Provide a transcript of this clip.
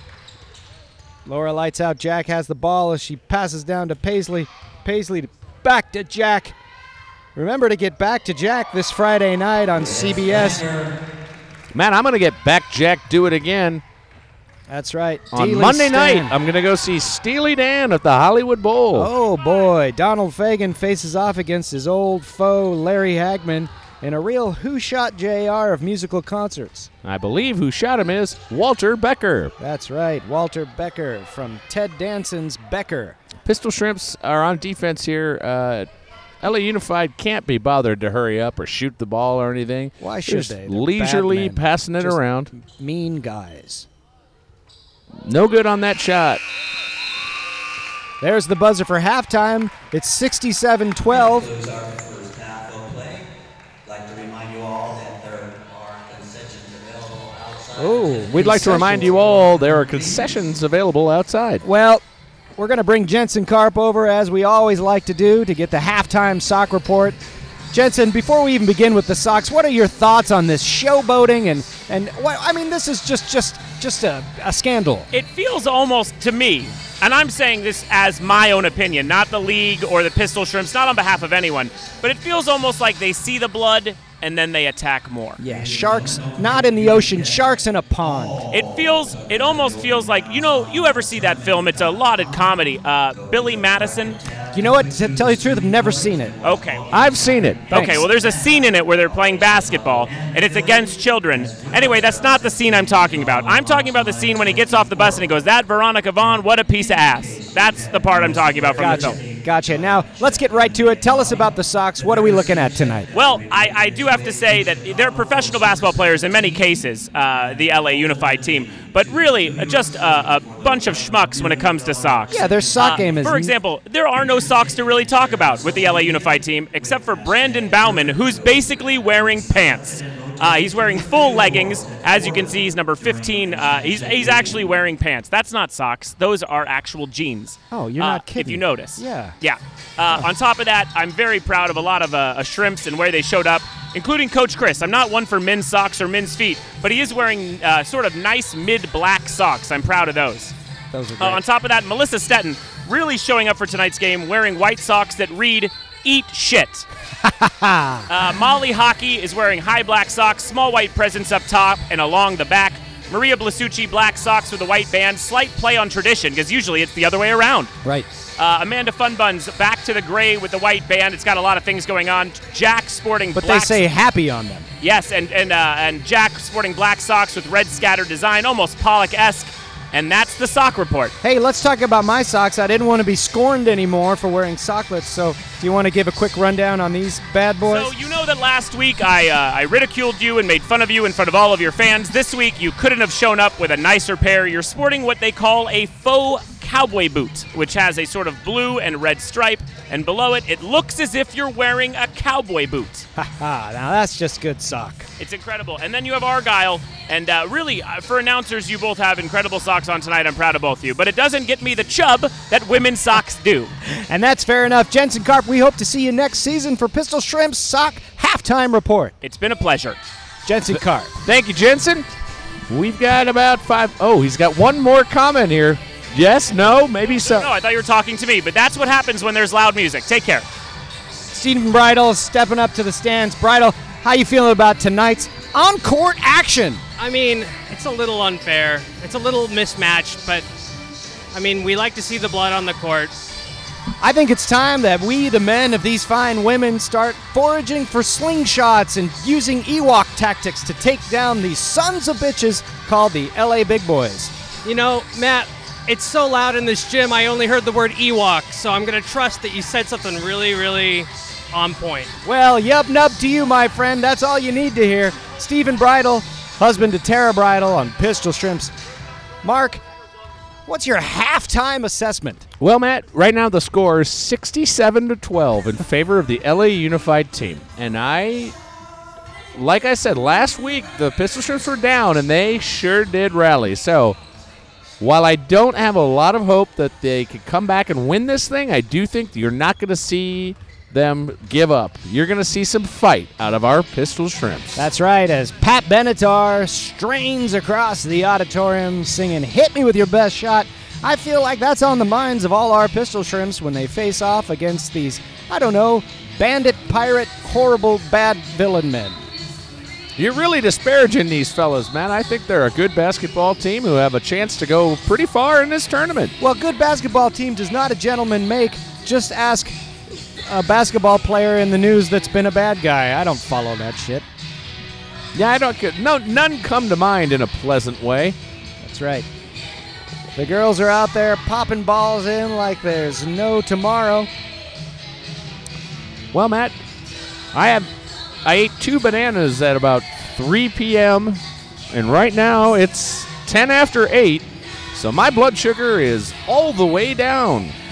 Laura lights out. Jack has the ball as she passes down to Paisley. Paisley to- back to Jack. Remember to get back to Jack this Friday night on CBS. Matt, I'm going to get back Jack do it again That's right. on Dealey Monday Stan. night. I'm going to go see Steely Dan at the Hollywood Bowl. Oh boy, Donald Fagan faces off against his old foe Larry Hagman in a real Who Shot JR of musical concerts. I believe who shot him is Walter Becker. That's right, Walter Becker from Ted Danson's Becker. Pistol Shrimps are on defense here. Uh, LA Unified can't be bothered to hurry up or shoot the ball or anything. Why They're should just they? They're leisurely bad men. passing it Just- around. Mean guys. No good on that shot. There's the buzzer for halftime. It's 67 12. Those are the first half of play. Like to remind you all that there are concessions available outside. Oh, We'd like to remind you all there are concessions available outside. Well, we're going to bring Jensen Karp over as we always like to do to get the halftime sock report. Jensen, before we even begin with the socks, what are your thoughts on this showboating and and what I mean this is just just just a, a scandal. it feels almost to me, and I'm saying this as my own opinion, not the league or the Pistol Shrimps, not on behalf of anyone, but it feels almost like they see the blood and then they attack more. Yeah, sharks not in the ocean, sharks in a pond. It feels, it almost feels like, you know, you ever see that film? It's a lauded comedy. Uh, Billy Madison. You know what? To tell you the truth, I've never seen it. Okay, I've seen it. Okay, well, there's a scene in it where they're playing basketball, and it's against children. Anyway, that's not the scene I'm talking about. I'm talking about the scene when he gets off the bus and he goes, That Veronica Vaughn, what a piece of ass. That's the part I'm talking about from the film. Gotcha. Gotcha. Now, let's get right to it. Tell us about the socks. What are we looking at tonight? Well, I, I do have to say that they're professional basketball players in many cases, uh, the LA Unified team, but really uh, just a, a bunch of schmucks when it comes to socks. Uh, Yeah, their sock game is- For example, there are no socks to really talk about with the LA Unified team, except for Brandon Bauman, who's basically wearing pants. Uh, Uh, he's wearing full leggings. As you can see, he's number 15. Uh, he's, he's actually wearing pants. That's not socks. Those are actual jeans. Oh, you're Uh, not kidding. If you notice. Yeah. Yeah. Uh, on top of that, I'm very proud of a lot of uh, uh, shrimps and where they showed up, including Coach Chris. I'm not one for men's socks or men's feet, but he is wearing uh, sort of nice mid black socks. I'm proud of those. Those are Uh, great. on top of that, Melissa Stetton really showing up for tonight's game wearing white socks that read, Eat shit. uh, Molly Hockey is wearing high black socks, small white presents up top and along the back. Maria Blasucci, black socks with a white band. Slight play on tradition because usually it's the other way around. right. Uh, Amanda Funbuns back to the gray with the white band. It's got a lot of things going on. Jack sporting But black they say happy on them. yes, and and uh, and Jack sporting black socks with red scattered design, almost Pollock-esque. And that's the sock report. Hey, let's talk about my socks. I didn't want to be scorned anymore for wearing socklets, so do you want to give a quick rundown on these bad boys? So you know that last week I uh, I ridiculed you and made fun of you in front of all of your fans. This week you couldn't have shown up with a nicer pair. You're sporting what they call a faux cowboy boot, which has a sort of blue and red stripe, and below it it looks as if you're wearing a cowboy boot. ah, now that's just good sock. It's incredible. And then you have Argyle, and uh, really, uh, for announcers, you both have incredible socks on tonight. I'm proud of both of you. But it doesn't get me the chub that women's socks do. And that's fair enough. Jensen Karp, we hope to see you next season for Pistol Shrimp's Sock Halftime Report. It's been a pleasure. Jensen Karp. Thank you, Jensen. We've got about five oh, he's got one more comment here. Yes, no, maybe so. No, I thought you were talking to me, but that's what happens when there's loud music. Take care. Stephen Bridle stepping up to the stands. Bridle, how you feeling about tonight's on-court action? I mean, it's a little unfair. It's a little mismatched, but I mean, we like to see the blood on the court. I think it's time that we, the men of these fine women, start foraging for slingshots and using Ewok tactics to take down these sons of bitches called the LA Big Boys. You know, Matt, it's so loud in this gym. I only heard the word Ewok, so I'm gonna trust that you said something really, really on point. Well, yub nub to you, my friend. That's all you need to hear. Stephen Bridle, husband to Tara Bridle on Pistol Shrimps. Mark, what's your halftime assessment? Well, Matt, right now the score is 67 to 12 in favor of the LA Unified team. And I like I said last week, the Pistol Shrimps were down and they sure did rally. So, while I don't have a lot of hope that they could come back and win this thing, I do think that you're not going to see them give up. You're going to see some fight out of our Pistol Shrimps. That's right, as Pat Benatar strains across the auditorium singing Hit Me With Your Best Shot. I feel like that's on the minds of all our pistol shrimps when they face off against these, I don't know, bandit, pirate, horrible, bad villain men. You're really disparaging these fellas, man. I think they're a good basketball team who have a chance to go pretty far in this tournament. Well, good basketball team does not a gentleman make. Just ask a basketball player in the news that's been a bad guy. I don't follow that shit. Yeah, I don't. get- No, none come to mind in a pleasant way. That's right. The girls are out there popping balls in like there's no tomorrow. Well, Matt, I have. I ate two bananas at about 3 p.m. and right now it's 10 after 8, so my blood sugar is all the way down.